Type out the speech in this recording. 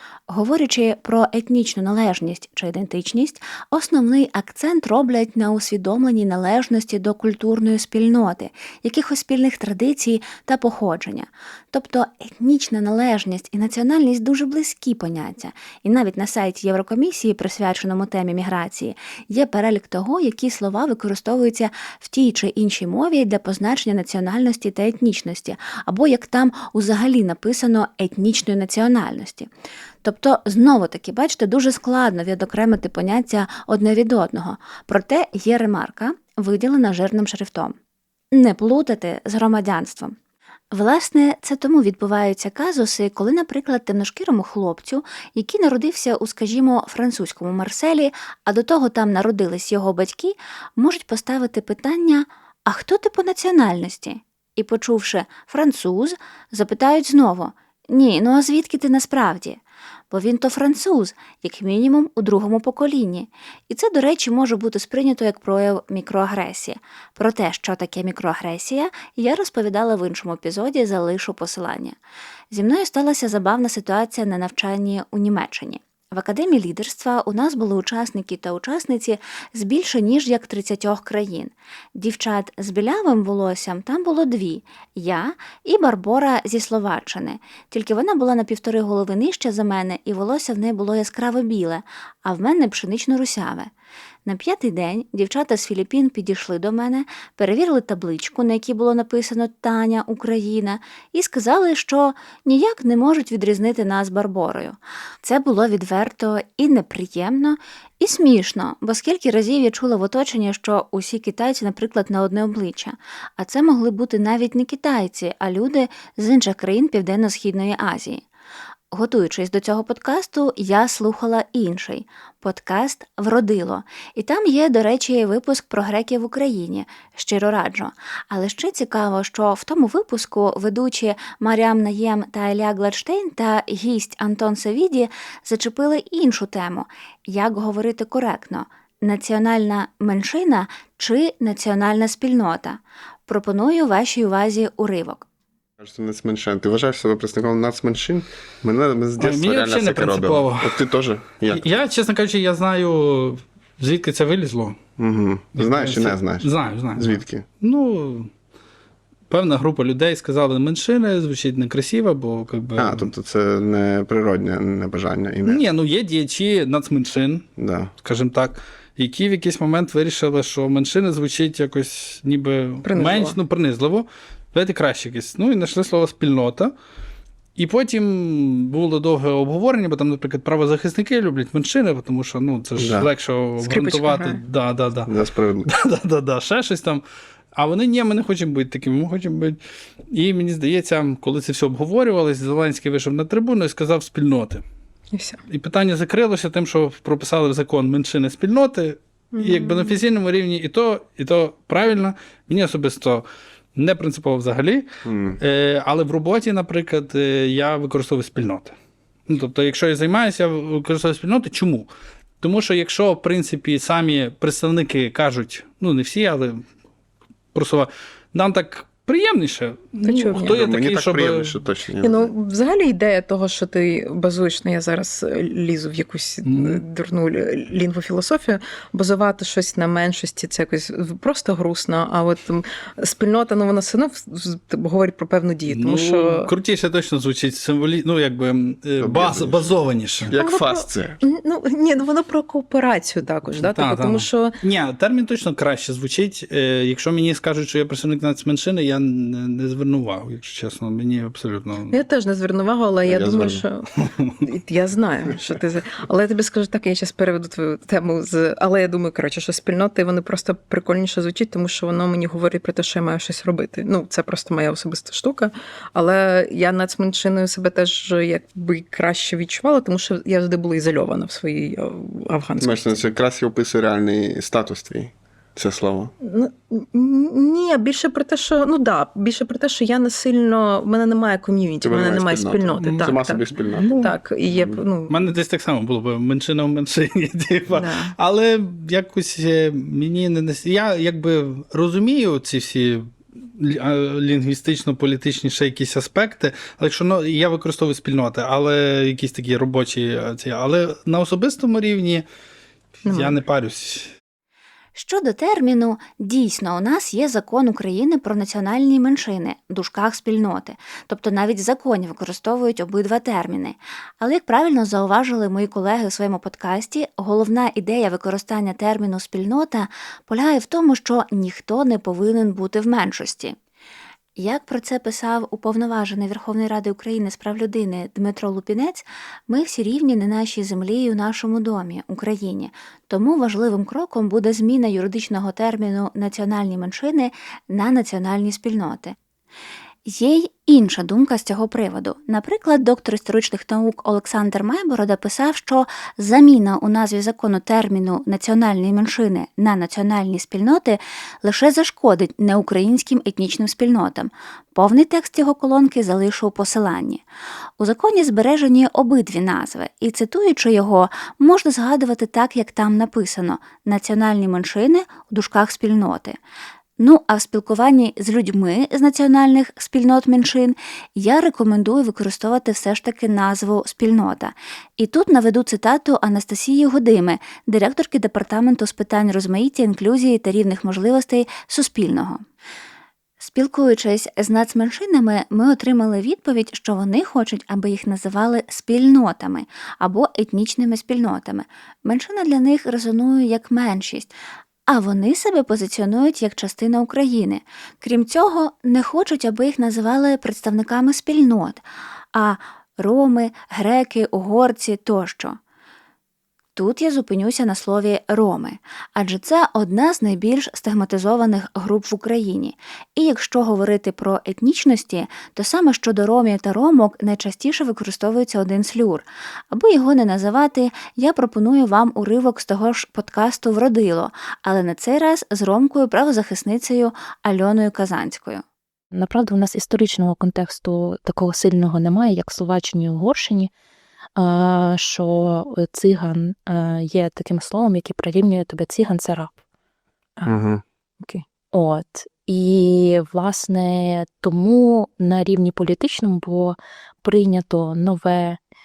Говорячи про етнічну належність чи ідентичність, основний акцент роблять на усвідомленій належності до культурної спільноти, якихось спільних традицій та походження. Тобто етнічна належність і національність дуже близькі поняття, і навіть на сайті Єврокомісії, присвяченому темі міграції, є перелік того, які слова використовуються в тій чи іншій мові для позначення національності та етнічності, або як там узагалі написано етнічної національності. Тобто, знову таки, бачите, дуже складно відокремити поняття одне від одного, проте є ремарка, виділена жирним шрифтом. Не плутати з громадянством. Власне, це тому відбуваються казуси, коли, наприклад, темношкірому хлопцю, який народився у, скажімо, французькому Марселі, а до того там народились його батьки, можуть поставити питання: а хто ти по національності? І, почувши француз, запитають знову: Ні, ну а звідки ти насправді? Бо він то француз, як мінімум у другому поколінні. І це, до речі, може бути сприйнято як прояв мікроагресії. Про те, що таке мікроагресія, я розповідала в іншому епізоді, залишу посилання. Зі мною сталася забавна ситуація на навчанні у Німеччині. В академії лідерства у нас були учасники та учасниці з більше ніж як 30 країн. Дівчат з білявим волоссям там було дві я і Барбора зі Словаччини. Тільки вона була на півтори голови нижче за мене, і волосся в неї було яскраво біле, а в мене пшенично русяве. На п'ятий день дівчата з Філіппін підійшли до мене, перевірили табличку, на якій було написано Таня Україна, і сказали, що ніяк не можуть відрізнити нас Барборою. Це було відверто і неприємно, і смішно, бо скільки разів я чула в оточенні, що усі китайці, наприклад, на одне обличчя, а це могли бути навіть не китайці, а люди з інших країн Південно-Східної Азії. Готуючись до цього подкасту, я слухала інший подкаст Вродило. І там є, до речі, випуск про греків в Україні. Щиро раджу. Але ще цікаво, що в тому випуску ведучі Маріам Наєм та Еля Гладштейн та гість Антон Савіді зачепили іншу тему: як говорити коректно: національна меншина чи національна спільнота. Пропоную вашій увазі уривок. Кажуть, нацменшин. Ти вважаєш себе представником нацменшин? Мене з дитинства мені реально взагалі не принципово. От ти теж? Як? Я, чесно кажучи, я знаю, звідки це вилізло. Угу. Знаєш чи не знаєш? Знаю, знаю. Звідки? Ну, певна група людей сказали, меншини звучить некрасиво, бо как би. А, тобто це не природне небажання і не. Ні, ну є діячі нацменшин, Да. скажімо так, які в якийсь момент вирішили, що меншини звучить якось ніби Принизливо. менш ну, принизливо. Давайте краще якесь. Ну і знайшли слово спільнота. І потім було довге обговорення, бо там, наприклад, правозахисники люблять меншини, тому що ну, це ж Да. легше обґрунтувати. грає. Да, да, да. За да, да, да, ще щось там. А вони ні, ми не хочемо бути такими, ми хочемо бути. І мені здається, коли це все обговорювалось, Зеленський вийшов на трибуну і сказав спільноти. І все. І питання закрилося тим, що прописали в закон меншини спільноти, і якби на офіційному рівні і то, і то правильно. Мені особисто не принципово взагалі. Mm. Е, але в роботі, наприклад, е, я використовую спільноти. Ну, тобто, якщо я займаюся, я використовую спільноти. Чому? Тому що якщо, в принципі, самі представники кажуть, ну не всі, але просто нам так приємніше. Та ну, чого ні? хто є Мені такий, так щоб. приємно, що точно. Ні, ну, взагалі ідея того, що ти базуєш, ну я зараз е, лізу в якусь е, дурну лі- лінгвофілософію, базувати щось на меншості, це якось просто грустно. А от спільнота, ну вона все одно говорить про певну дію, тому ну, що крутіше точно звучить символі... ну, якби е, баз... Базованіше. Як фас про- це. ну ні, ну воно про кооперацію також, да? Та, типу, та. тому що Ні, термін точно краще звучить. Якщо мені скажуть, що я представник нацменшини, я не, не зверну увагу, якщо чесно. Мені абсолютно. я теж не зверну увагу, але я, Я думаю, зверну. що я знаю, що ти але я тобі скажу так, я зараз переведу твою тему з але я думаю, коротше, що спільноти вони просто прикольніше звучить, тому що воно мені говорить про те, що я маю щось робити. Ну, це просто моя особиста штука. Але я нацменшиною себе теж якби краще відчувала, тому що я завжди була ізольована в своїй е, афганській. Знаєш, це якраз і описує реальний статус твій. Це слово. Ну, ні, більше про те, що ну да, більше про те, що я не сильно. в мене немає ком'юніті, в мене немає спільноти. Так, Сама так. собі спільнота. Ну, так, і є, ну, У мене десь так само було б меншина в меншині. Типа. да. Але якось е, мені не Я якби розумію ці всі лінгвістично-політичні ще якісь аспекти. Але якщо ну, я використовую спільноти, але якісь такі робочі ці. Але на особистому рівні я не парюсь. Щодо терміну, дійсно, у нас є закон України про національні меншини дужках спільноти, тобто навіть в законі використовують обидва терміни. Але як правильно зауважили мої колеги у своєму подкасті, головна ідея використання терміну спільнота полягає в тому, що ніхто не повинен бути в меншості. Як про це писав уповноважений Верховної Ради України з прав людини Дмитро Лупінець, ми всі рівні на нашій землі і у нашому домі, Україні. Тому важливим кроком буде зміна юридичного терміну національні меншини на національні спільноти. Є й інша думка з цього приводу. Наприклад, доктор історичних наук Олександр Майборода писав, що заміна у назві закону терміну національної меншини на національні спільноти лише зашкодить неукраїнським етнічним спільнотам. Повний текст його колонки залишу у посиланні. У законі збережені обидві назви, і цитуючи його, можна згадувати так, як там написано: національні меншини у дужках спільноти. Ну, а в спілкуванні з людьми з національних спільнот меншин я рекомендую використовувати все ж таки назву спільнота. І тут наведу цитату Анастасії Годими, директорки департаменту з питань розмаїття, інклюзії та рівних можливостей Суспільного. Спілкуючись з нацменшинами, ми отримали відповідь, що вони хочуть, аби їх називали спільнотами або етнічними спільнотами. Меншина для них резонує як меншість, а вони себе позиціонують як частина України. Крім цього, не хочуть, аби їх називали представниками спільнот, а роми, греки, угорці тощо. Тут я зупинюся на слові роми, адже це одна з найбільш стигматизованих груп в Україні. І якщо говорити про етнічності, то саме щодо ромів та ромок найчастіше використовується один слюр. Аби його не називати, я пропоную вам уривок з того ж подкасту Вродило, але на цей раз з ромкою правозахисницею Альоною Казанською. Направду, у нас історичного контексту такого сильного немає, як в Словаччині і Угорщині, що циган е, є таким словом, яке прирівнює тебе циган це раб. Угу. От. І, власне, тому на рівні політичному було прийнято нове,